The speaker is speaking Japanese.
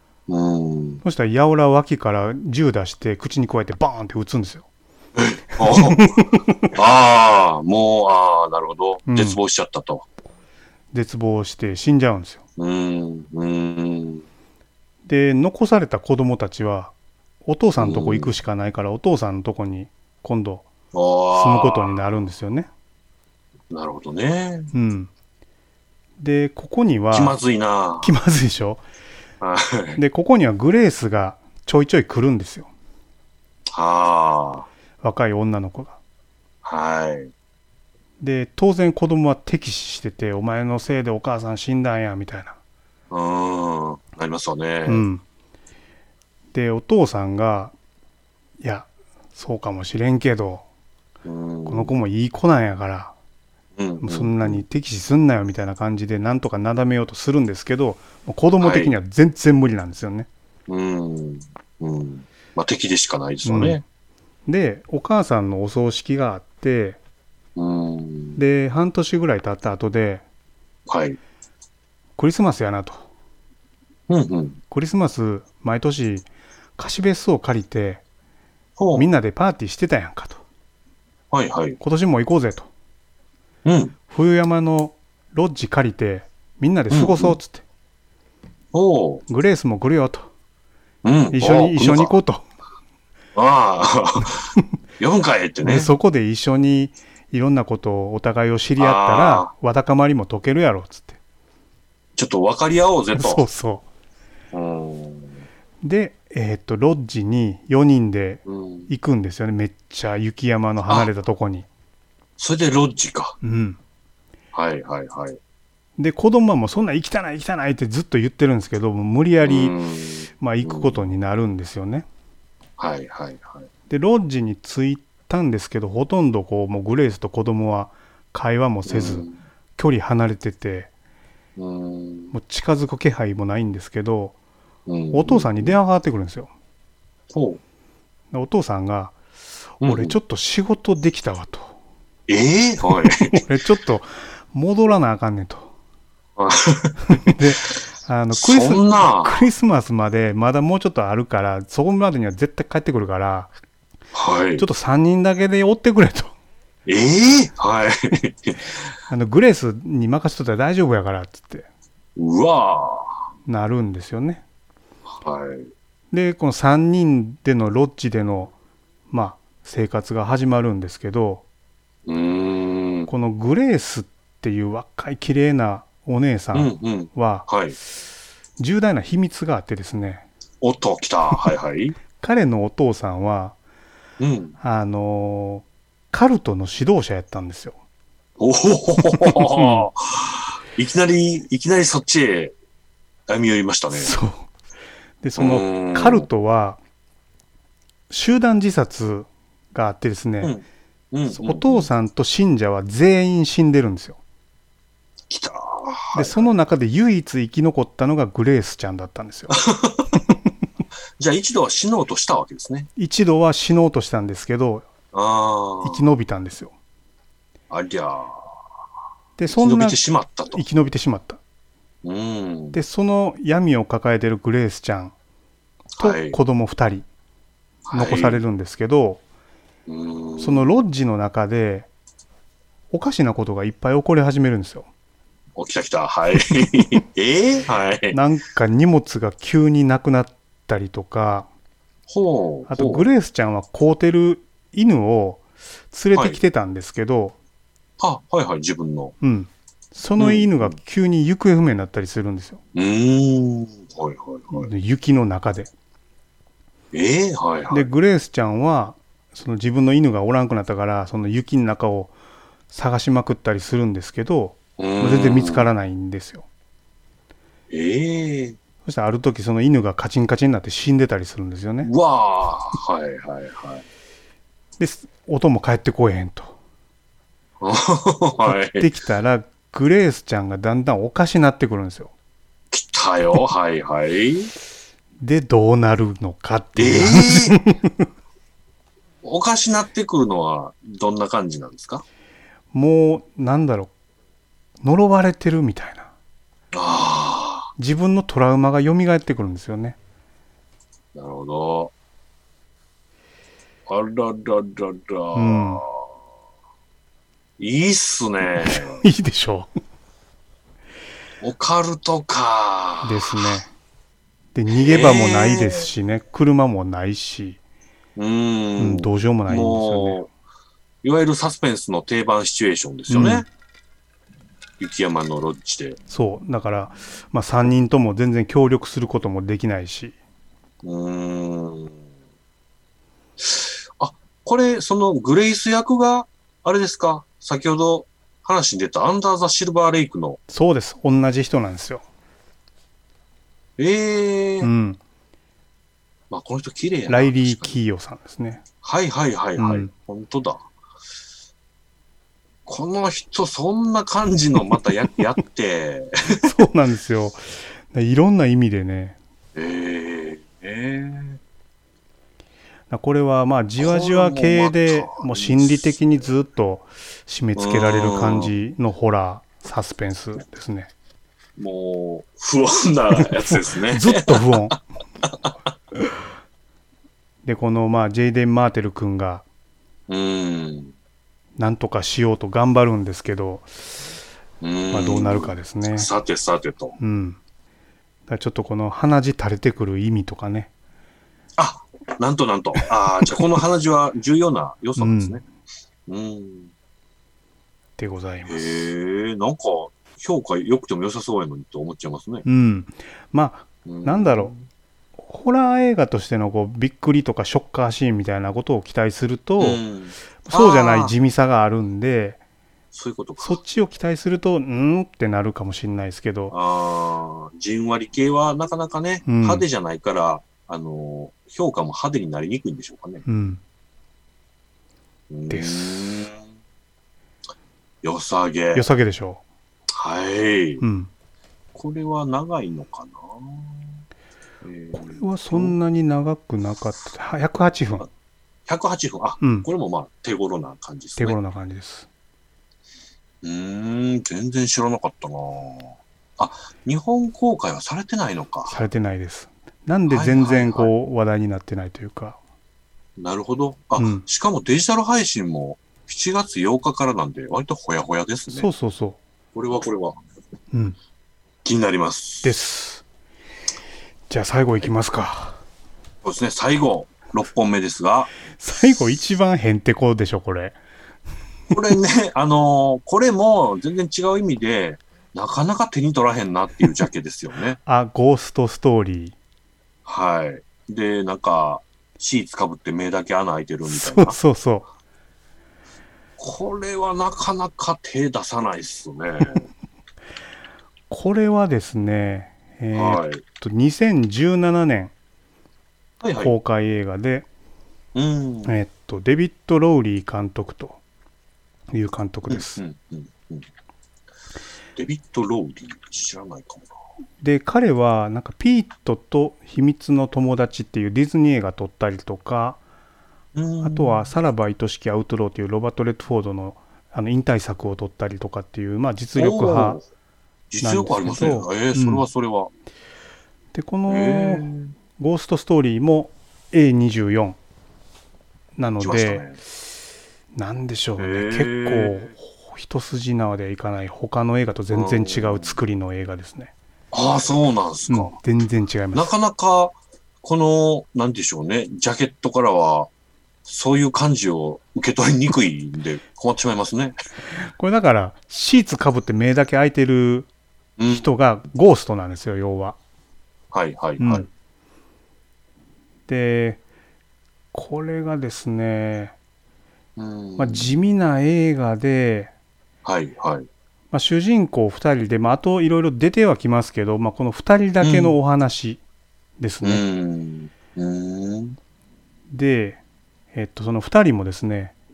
うん。そしたら、やおら脇から銃出して、口に加えてバーンって撃つんですよ。おーああ、もう、ああ、なるほどう。ん絶望しちゃったと。絶望して死んじゃうんですよ。うん。うん。で、残された子供たちは、お父さんのとこ行くしかないから、お父さんのとこに今度ああ。住むことになるんですよね。なるほどね。うん。で、ここには、気まずいな。気まずいでしょはいで、ここにはグレースがちょいちょい来るんですよ。あ若い女の子が。あ、はい。で当然子供は敵視しててお前のせいでお母さん死んだんやみたいな、うん、なりますよね。うん、でお父さんがいや、そうかもしれんけど、うんこの子もいい子なんやから、うんそんなに敵視すんなよみたいな感じで、なんとかなだめようとするんですけど、もう子供的には全然無理なんですよね。うん。うん。まあ敵でしかないですよね。で、お母さんのお葬式があって、うん。で、半年ぐらい経った後で、はい。クリスマスやなと。うんうん。クリスマス、毎年、貸別荘を借りて、ほうみんなでパーティーしてたやんかと。はいはい。今年も行こうぜと。うん。冬山のロッジ借りて、みんなで過ごそうっつって、おう。グレースも来るよと。うん。一緒に、一緒に行こう。うと。ああ。読むかいってねで。そこで一緒にいろんなことをお互いを知り合ったらあ、わだかまりも解けるやろっつって。ちょっと分かり合おうぜそうと。そうん。う。で、えーっと、ロッジに4人でうん。行くんですよね。めっちゃ雪山の離れたとこに。それでロッジか。うん。はいはいはい。で、子供はもうそんな行きたない行きたないってずっと言ってるんですけど、もう無理やり、うんまあ行くことになるんですよね。はいはいはい。でロッジに着いたんですけどほとんどこうもうグレースと子供は会話もせず、距離離れててうん。もう近づく気配もないんですけどうんお父さんに電話がかかってくるんですよほうでお父さんが「うん俺ちょっと仕事できたわ」とええはい。 「俺ちょっと戻らなあかんねん」と。 であのクリスそんなクリスマスまでまだもうちょっとあるからそこまでには絶対帰ってくるからはいちょっ。と3人だけで追ってくれとええはい。あのグレースに任せとったら大丈夫やからっつってうわなるんですよねーはい。でこの3人でのロッジでの、まあ、生活が始まるんですけどうーん。このグレースっていう若い綺麗なお姉さうんんうん。ははい。重大な秘密があってですねおっと、来た。はいはい。彼のお父さんはうん。あのーカルトの指導者やったんですよ。おおいきなり、いきなりそっちへ歩み寄りましたね。そうでそうーのんカルトは集団自殺があってですね、うん。うん。お父さんと信者は全員死んでるんですよ。来た。で、その中で唯一生き残ったのがグレースちゃんだったんですよ。じゃあ一度は死のうとしたわけですね。一度は死のうとしたんですけど、あ生き延びたんですよ。あ。ありゃー。で、そ生きん延びな、て生しまったと。き延びてしまった。うん。で、その闇を抱えてるグレースちゃんとはい子供2人残される。るんですけど、うんそのロッジの中で、おかしなことがいっぱい起こり始めるんですよ。お、来た来た。はい。 ええはい。なんか荷物が急になくなったりとか、ほう。あとグレースちゃんは凍ってる犬を連れてきてたんですけど、あ、はいはい、自分の。うん。その犬が急に行方不明になったりするんですよ。うーん。はいはいはい。雪の中で。ええはいはで、い。グレースちゃんは、その自分の犬がおらんくなったから、その雪の中を探しまくったりするんですけど、全全然見つかららないんですよ。ええそしたらある時その犬がカチンカチンになって死んでたりするんですよね。うわあ。はいはいはい。で、音も帰ってこえへんと。はでい。きたら、グレースちゃんがだんだんおかしになってくるんですよ。来たよ。はいはい。えで、どうなるのかってえいう。おかしなってくるのはどんな感じなんですかもう、なんだろう。呪われてるみたいな。あ自分のトラウマが蘇ってくるんですよね。あ、なるほど。あらららら。うんいいっすね。 いいでしょう。オカルトか。ですね。で、逃げ場もないですしね、車もないし、ううんん、どうしようもないんですよね。もう、いわゆるサスペンスの定番シチュエーションですよね。うん雪山のロッジで。そう。だから、まあ、3人とも全然協力することもできないし、うーん。あ、これ、そのグレイス役が、あれですか先ほど話に出たアンダーザ・シルバー・レイクの。そうです。同じ人なんですよ。ええうん。まあ、この人綺麗やなライリー・確かにキーヨさんですね。 はいはいはいはい。うん本当だ。この人、そんな感じのまたや やって、そうなんですよ。だいろんな意味でね、えー、えー、だこれはまあじわじわ系これでもまたもう心理的にずっと締め付けられる感じのホラー、サスペンスですね。もう、不穏なやつです ね。ずっと不穏。で、このまあジェイデン・マーテル君がうん。何とかしようと頑張るんですけど、ままあ、どうなるかですね。さてさてと。うん。だからちょっとこの鼻血垂れてくる意味とかね。あなんとなんと。ああ、じゃあこの話は重要な要素なんですね。うん。でございます。へえ、なんか、評価良くても良さそうやのにと思っちゃいますね。うん。まあ、ななんだろう。ホラー映画としてのこうびっくりとかショッカーシーンみたいなことを期待すると、うんそうじゃない地味さがあるんで、そういうことそかっ。ちを期待すると、うーんってなるかもしれないですけど、ああ、じんわり系はなかなかね、うん派手じゃないから、あのー、評価も派手になりにくいんでしょうかね。。うん。です良さげ良。さげでしょはい。う。うん。これは長いのかなえこれはそんなに長くなかった。は108分。 108分。あ、うん。これもまあ手頃な感じです手ね。頃な感じです。うーん、全然知らなかったなあ、日本公開はされてないのさか。れてないです。なんで全然はいこう話題になってないというか。なるほど。あ、うんしかもデジタル配信も7月8日からなんで、割とほやほやですそねう。そうそこれはこれはう。うん。気になります。です。じゃあ最後いきますか。そうですね、最後、6本目ですが、最後一番へんてこでしょ、これ。これね、 あのーこれも全然違う意味で、なかなか手に取らへんなっていうジャケですよね。あ、ゴーストストーリはい。で、なんか、シーツかぶって目だけ穴開いてるー。みたいそなう。そうそこれはなかなか手出さないっすね。う。これはです ね、えーっはい。と、2017年はいはい。公開映画で、うん。えーっと、デビッド・ローリー監督という監督でうす。んうんうんデビッド・ローリー、知らないかもで、彼は、なんか、ピートと秘密の友達っていうディズニー映画撮ったりとか、な。うんあとは、、さらば愛しきアウトローというロバート・レッドフォードのあの引退作を撮ったりとかっていう、まあ、実力派おー。実力ありますね。えなんですー、そけどれはそれは。でこえの「ゴーストストーリー」も A24 なのー、来で、ましたね。なんでしょうね、へー結構一筋縄ではいかない他の映画と全然違う作りの映画ですね、ああ、そうなんすうか。ん、全然違いまなすかなか、この、なんでしょうね、ジャケットからは、そういう感じを受け取りにくいんで困ってしまいますね。これだからシーツかぶって目だけ開いてるうん、人がゴーストなんですよ要は、はいはいうんはい。でこれがですね、うんまあ、地味な映画で、はいはい。まあ、主人公2人で、まあ、あといろいろ出てはきますけど、まあ、この2人だけのお話ですうね、ん。うん。で、えっと、その2人もですね、